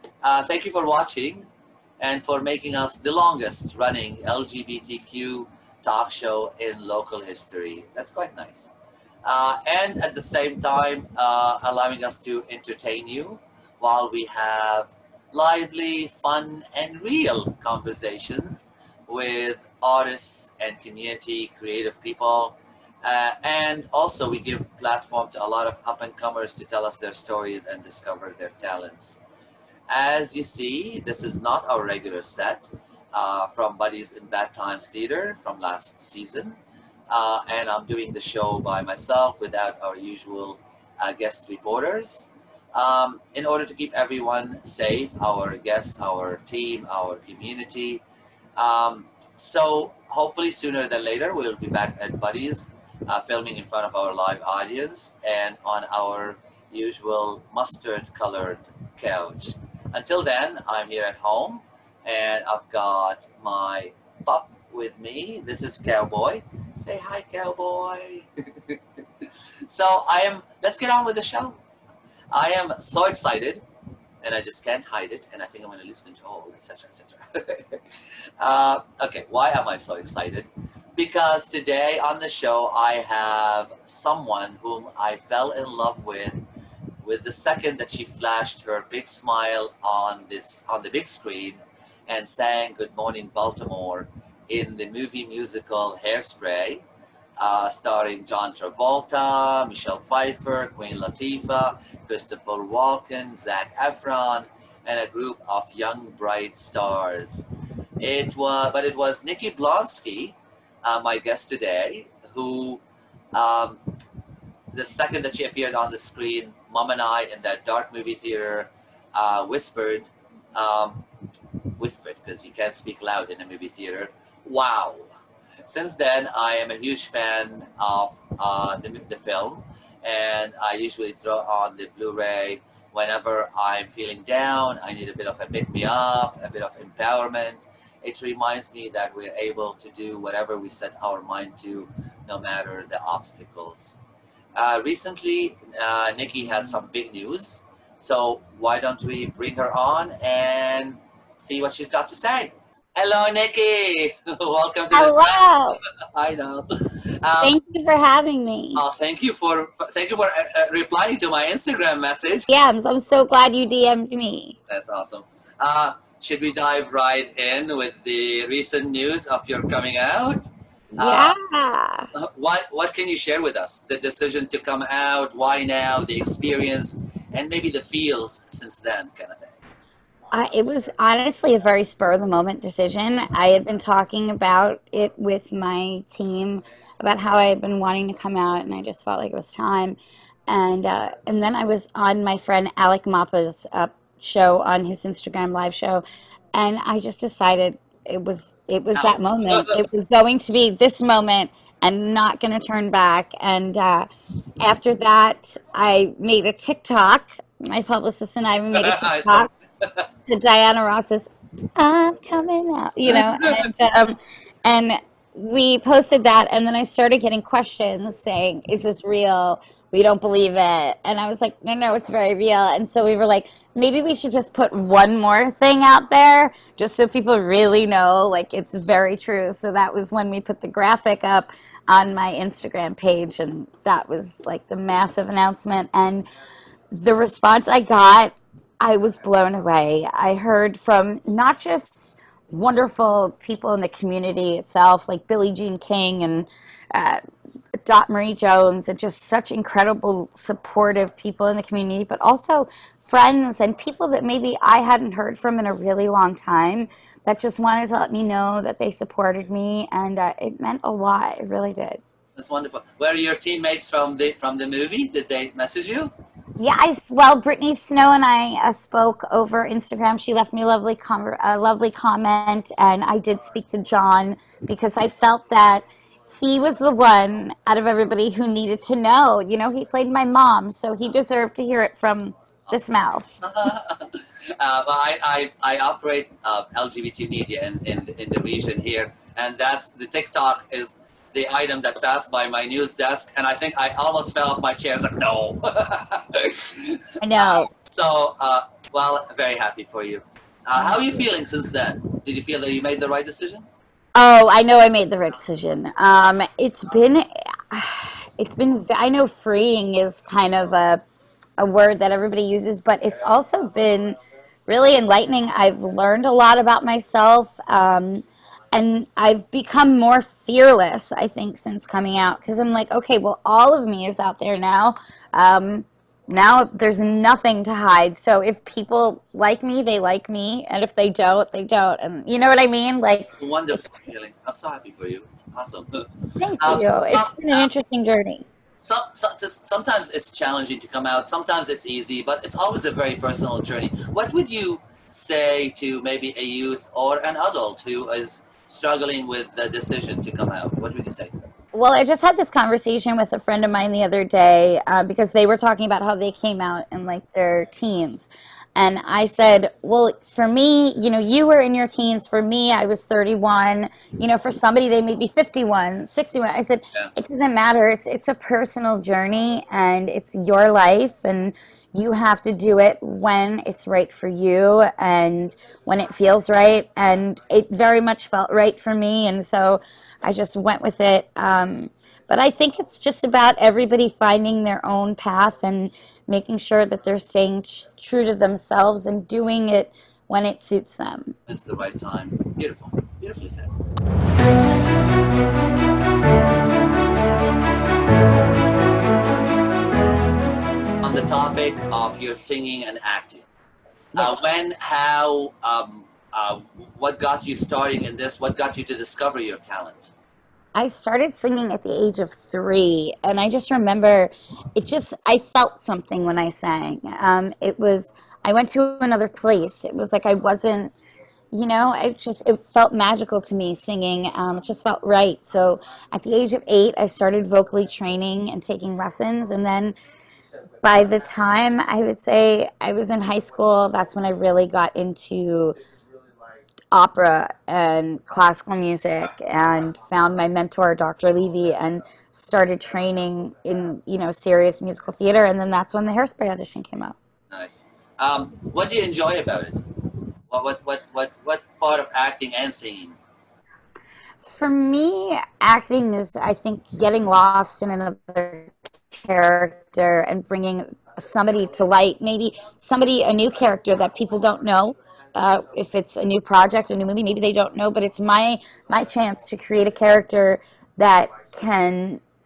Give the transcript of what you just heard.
Uh, thank you for watching and for making us the longest running LGBTQ talk show in local history. That's quite nice. Uh, and at the same time, uh, allowing us to entertain you while we have lively, fun, and real conversations with artists and community creative people. Uh, and also we give platform to a lot of up and comers to tell us their stories and discover their talents. As you see, this is not our regular set uh, from Buddies in Bad Times Theater from last season. Uh, and I'm doing the show by myself without our usual uh, guest reporters. Um, in order to keep everyone safe, our guests, our team, our community. Um, so hopefully sooner than later, we'll be back at Buddies uh, filming in front of our live audience and on our usual mustard colored couch. Until then, I'm here at home and I've got my pup with me. This is Cowboy. Say hi, Cowboy. so I am, let's get on with the show. I am so excited and I just can't hide it and I think I'm going to lose control, etc., etc. uh, okay, why am I so excited? Because today on the show I have someone whom I fell in love with with the second that she flashed her big smile on this on the big screen and sang Good Morning Baltimore in the movie musical Hairspray, uh, starring John Travolta, Michelle Pfeiffer, Queen Latifah, Christopher Walken, Zac Efron, and a group of young bright stars. It was, but it was Nikki Blonsky, uh, my guest today, who um, the second that she appeared on the screen, Mom and I in that dark movie theater uh, whispered, um, whispered because you can't speak loud in a movie theater. Wow. Since then, I am a huge fan of uh, the, the film, and I usually throw on the Blu-ray whenever I'm feeling down. I need a bit of a pick me up, a bit of empowerment. It reminds me that we're able to do whatever we set our mind to, no matter the obstacles. Uh, recently, uh, Nikki had some big news, so why don't we bring her on and see what she's got to say? Hello, Nikki. Welcome to Hello. the I know. Um, Thank you for having me. oh, thank you for thank you for uh, uh, replying to my Instagram message. Yeah, I'm, I'm so glad you DM'd me. That's awesome. Uh, should we dive right in with the recent news of your coming out? Uh, Yeah. Uh, what what can you share with us? The decision to come out, why now, the experience, and maybe the feels since then, kind of thing. Uh, it was honestly a very spur of the moment decision. I had been talking about it with my team about how I had been wanting to come out, and I just felt like it was time. And uh, and then I was on my friend Alec Mapa's uh, show on his Instagram live show, and I just decided it was it was that moment. It was going to be this moment, and not going to turn back. And uh, after that, I made a TikTok. My publicist and I made a. TikTok to Diana Ross's "I'm coming out," you know, and um, and we posted that, and then I started getting questions saying, "Is this real?" We don't believe it, and I was like, "No, no, it's very real." And so we were like, maybe we should just put one more thing out there, just so people really know, like it's very true. So that was when we put the graphic up on my Instagram page, and that was like the massive announcement. And the response I got I was blown away. I heard from not just wonderful people in the community itself, like Billie Jean King and uh, Dot Marie Jones, and just such incredible, supportive people in the community, but also friends and people that maybe I hadn't heard from in a really long time that just wanted to let me know that they supported me, and uh, it meant a lot. It really did. That's wonderful. Were your teammates from the from the movie? Did they message you? Yeah, I well, Brittany Snow and I uh, spoke over Instagram. She left me a lovely com- a lovely comment, and I did speak to John because I felt that he was the one out of everybody who needed to know. You know, he played my mom, so he deserved to hear it from this mouth. uh, well, I, I, I operate uh, LGBT media in, in, in the region here, and that's the TikTok is the item that passed by my news desk, and I think I almost fell off my chair. I was like, no. I know. so, uh, well, very happy for you. Uh, how are you feeling since then? Did you feel that you made the right decision? Oh, I know I made the right decision. Um, it's been, it's been. I know freeing is kind of a, a word that everybody uses, but it's also been really enlightening. I've learned a lot about myself, um, and I've become more fearless. I think since coming out, because I'm like, okay, well, all of me is out there now. Um, now there's nothing to hide. So if people like me, they like me, and if they don't, they don't. And you know what I mean? Like wonderful feeling. I'm so happy for you. Awesome. Thank um, you. It's been an interesting journey. Some, some, sometimes it's challenging to come out. Sometimes it's easy, but it's always a very personal journey. What would you say to maybe a youth or an adult who is struggling with the decision to come out? What would you say? Well, I just had this conversation with a friend of mine the other day uh, because they were talking about how they came out in like their teens. And I said, well, for me, you know, you were in your teens. For me, I was 31. You know, for somebody, they may be 51, 61. I said, yeah. it doesn't matter. It's, it's a personal journey and it's your life. And you have to do it when it's right for you and when it feels right. And it very much felt right for me. And so I just went with it. Um, but I think it's just about everybody finding their own path and making sure that they're staying true to themselves and doing it when it suits them. It's the right time. Beautiful. Beautifully said. On the topic of your singing and acting, uh, when, how, um, uh, what got you starting in this? What got you to discover your talent? I started singing at the age of three, and I just remember it just, I felt something when I sang. Um, it was, I went to another place. It was like I wasn't, you know, it just, it felt magical to me singing. Um, it just felt right. So at the age of eight, I started vocally training and taking lessons, and then by the time I would say I was in high school, that's when I really got into opera and classical music and found my mentor dr levy and started training in you know serious musical theater. And then that's when the hairspray audition came up. Nice. Um, what do you enjoy about it? What, what what what what part of acting and singing? For me acting is i think getting lost in another character and bringing somebody to light maybe somebody a new character that people don't know uh, if it's a new project, a new movie, maybe they don't know, but it's my my chance to create a character that can,